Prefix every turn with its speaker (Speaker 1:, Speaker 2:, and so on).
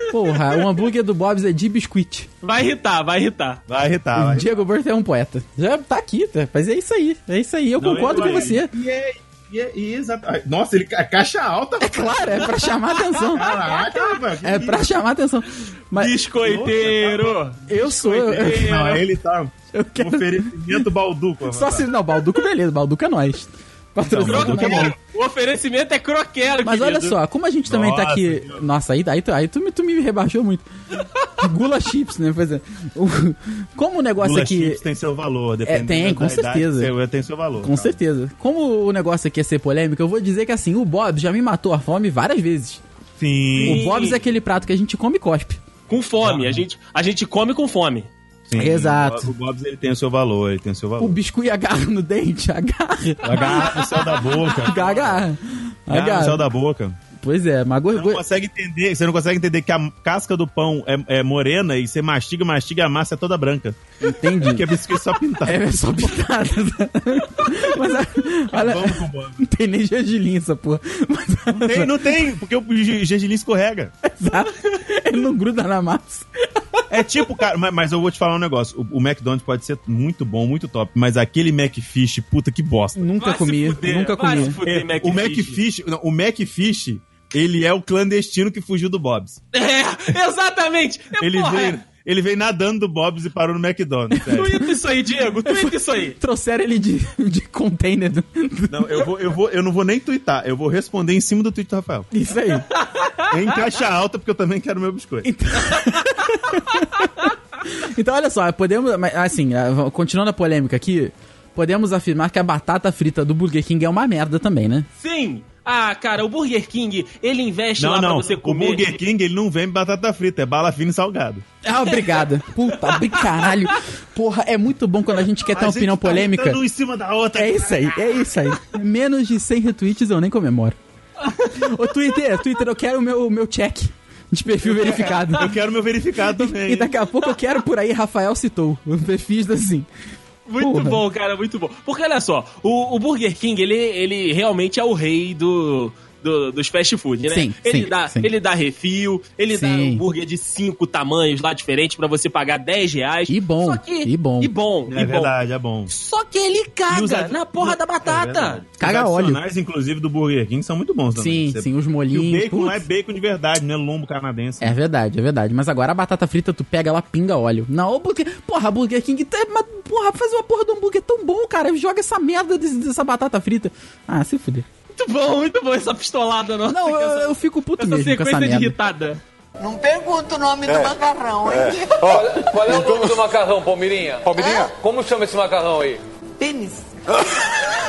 Speaker 1: Porra, o hambúrguer do Bob's é de biscuit.
Speaker 2: Vai irritar, vai irritar.
Speaker 3: Vai irritar,
Speaker 1: o
Speaker 3: Ah, vai.
Speaker 1: Diego Berto é um poeta. Já tá aqui, tá? mas é isso aí. É isso aí, eu
Speaker 3: Não,
Speaker 1: concordo
Speaker 3: ele
Speaker 1: com
Speaker 3: vai-
Speaker 1: você.
Speaker 3: E é, e é, e é exato. Ai, Nossa, ele, a caixa alta.
Speaker 1: Claro, é pra chamar atenção.
Speaker 3: Caraca, velho. que
Speaker 1: É pra
Speaker 3: isso?
Speaker 1: chamar atenção. Mas
Speaker 2: Biscoiteiro.
Speaker 1: eu sou. Eu,
Speaker 3: Não, ele tá.
Speaker 1: É. eu quero.
Speaker 3: Oferecimento balduco.
Speaker 1: Só se. Não, Balduco, beleza, Balduco é nós. Patrocínio
Speaker 3: Balduco é
Speaker 1: nós.
Speaker 3: bom.
Speaker 2: Croquero. O oferecimento é croquero,
Speaker 1: Mas olha
Speaker 2: querido.
Speaker 1: só, como a gente também tá
Speaker 3: Nossa,
Speaker 1: aqui. Nossa, aí, aí, tu- aí tu, me- tu me rebaixou muito. Gula chips, né? Pois é. O- Como o negócio
Speaker 3: Gula
Speaker 1: aqui. É,
Speaker 3: Chips tem seu valor, dependendo
Speaker 1: tem,
Speaker 3: da
Speaker 1: com
Speaker 3: idade,
Speaker 1: certeza.
Speaker 3: seu- tem seu valor.
Speaker 1: Com
Speaker 3: cara.
Speaker 1: certeza. Como o negócio aqui é ser polêmico, eu vou dizer que assim, o Bob já me matou a fome várias vezes.
Speaker 3: Sim.
Speaker 1: O Bob's é aquele prato que a gente come e cospe.
Speaker 2: Com fome. A gente, a gente come com fome.
Speaker 3: Sim,
Speaker 1: Exato.
Speaker 3: O Bob's ele tem o seu valor, ele tem o seu
Speaker 1: O
Speaker 3: valor.
Speaker 1: biscuit agarra no dente, agarra.
Speaker 3: Agarra no céu da boca.
Speaker 1: Agarra.
Speaker 3: Agarra no céu
Speaker 1: Agarra.
Speaker 3: da boca.
Speaker 1: Pois é, mas
Speaker 3: Você não consegue entender, você não consegue entender que a casca do pão é, é morena e você mastiga, mastiga e a massa é toda branca.
Speaker 1: entendi.
Speaker 3: Que é biscoito só pintado.
Speaker 1: É só picada. mas olha,
Speaker 3: Vamos com o Bob.
Speaker 1: não tem nem gergelim essa porra. Mas,
Speaker 3: Não tem, não tem, porque o ge- gergelim escorrega.
Speaker 1: exato, ele não gruda na massa.
Speaker 3: É tipo, cara, mas, mas eu vou te falar um negócio. O, o McDonald's pode ser muito bom, muito top, mas aquele McFish, puta que bosta.
Speaker 1: Nunca
Speaker 2: Vai
Speaker 1: comi,
Speaker 2: se fuder,
Speaker 1: nunca
Speaker 2: vai
Speaker 1: comi.
Speaker 2: se fuder,
Speaker 3: É, o McFish, não, o McFish, ele é o clandestino que fugiu do Bob's.
Speaker 2: É, exatamente. É,
Speaker 3: Ele
Speaker 2: porra,
Speaker 3: veio,
Speaker 2: é.
Speaker 3: ele veio nadando do Bob's e parou no McDonald's. sério.
Speaker 2: Tuita isso aí, Diego. Tuita isso aí.
Speaker 1: Trouxeram ele de, de container. do-
Speaker 3: Não, eu, vou, eu, vou, eu não vou nem twittar, eu vou responder em cima do tweet do Rafael.
Speaker 1: Isso aí.
Speaker 3: Em caixa alta, porque eu também quero meu biscoito.
Speaker 1: Então... Então, olha só, podemos. mas, Assim, ah, v- continuando a polêmica aqui, podemos afirmar que a batata frita do Burger King é uma merda também, né?
Speaker 2: Sim. Ah, cara, o Burger King, ele investe
Speaker 3: Não,
Speaker 2: lá pra
Speaker 3: não,
Speaker 2: você
Speaker 3: o
Speaker 2: comer.
Speaker 3: Burger King, ele não vende batata frita, é bala fina e salgado.
Speaker 1: Ah, obrigada. Puta, bem caralho. Porra, é muito bom quando a gente quer ter
Speaker 3: A
Speaker 1: uma
Speaker 3: gente
Speaker 1: opinião
Speaker 3: tá
Speaker 1: polêmica.
Speaker 3: lutando um em cima da outra.
Speaker 1: É isso aí, é isso aí. Menos de 100 retweets eu nem comemoro. Ô Twitter, Twitter, eu quero o meu, o meu check de perfil verificado.
Speaker 3: Eu quero meu verificado também.
Speaker 1: E daqui a pouco eu quero por aí, Rafael citou. Perfis assim.
Speaker 2: Muito
Speaker 1: Porra.
Speaker 2: bom, cara, muito bom. Porque olha só, o, o Burger King, ele, ele realmente é o rei do. do- dos fast food, né?
Speaker 1: Sim,
Speaker 2: ele,
Speaker 1: sim,
Speaker 2: dá,
Speaker 1: sim.
Speaker 2: ele dá refil, ele dá um
Speaker 1: Sim.
Speaker 2: hambúrguer de cinco tamanhos lá diferentes pra você pagar 10 reais.
Speaker 1: E bom,
Speaker 2: Só que-
Speaker 1: e bom.
Speaker 2: E bom,
Speaker 3: É
Speaker 2: e bom.
Speaker 3: verdade, é bom.
Speaker 2: Só que ele caga
Speaker 3: E os ad-
Speaker 2: na porra da
Speaker 3: É
Speaker 2: batata.
Speaker 3: verdade.
Speaker 1: Caga
Speaker 3: os
Speaker 1: óleo.
Speaker 3: adicionais, inclusive, do Burger King são muito bons também.
Speaker 1: Sim,
Speaker 3: Você-
Speaker 1: sim, os
Speaker 3: E o
Speaker 1: molhinhos.
Speaker 3: bacon
Speaker 1: putz.
Speaker 3: lá é bacon de verdade, né? Lombo canadense.
Speaker 1: É verdade, é verdade. Mas agora a batata frita, tu pega ela, pinga óleo. Não, o Burger... Porra, Burger King... tá- Mas, porra, faz uma porra de hambúrguer tão bom, cara. Joga essa merda desse- dessa batata frita. Ah, se fuder.
Speaker 2: Muito bom, muito bom essa pistolada nossa.
Speaker 1: Não,
Speaker 2: que
Speaker 1: eu,
Speaker 2: essa,
Speaker 1: eu fico puto
Speaker 2: essa
Speaker 1: mesmo com essa
Speaker 2: sequência de
Speaker 1: merda.
Speaker 2: irritada.
Speaker 4: Não pergunta o nome
Speaker 5: É.
Speaker 4: do macarrão, hein?
Speaker 5: Qual, é- qual é o nome do macarrão, Palmirinha?
Speaker 4: Palmirinha?
Speaker 5: Como chama esse macarrão aí?
Speaker 4: Pênis.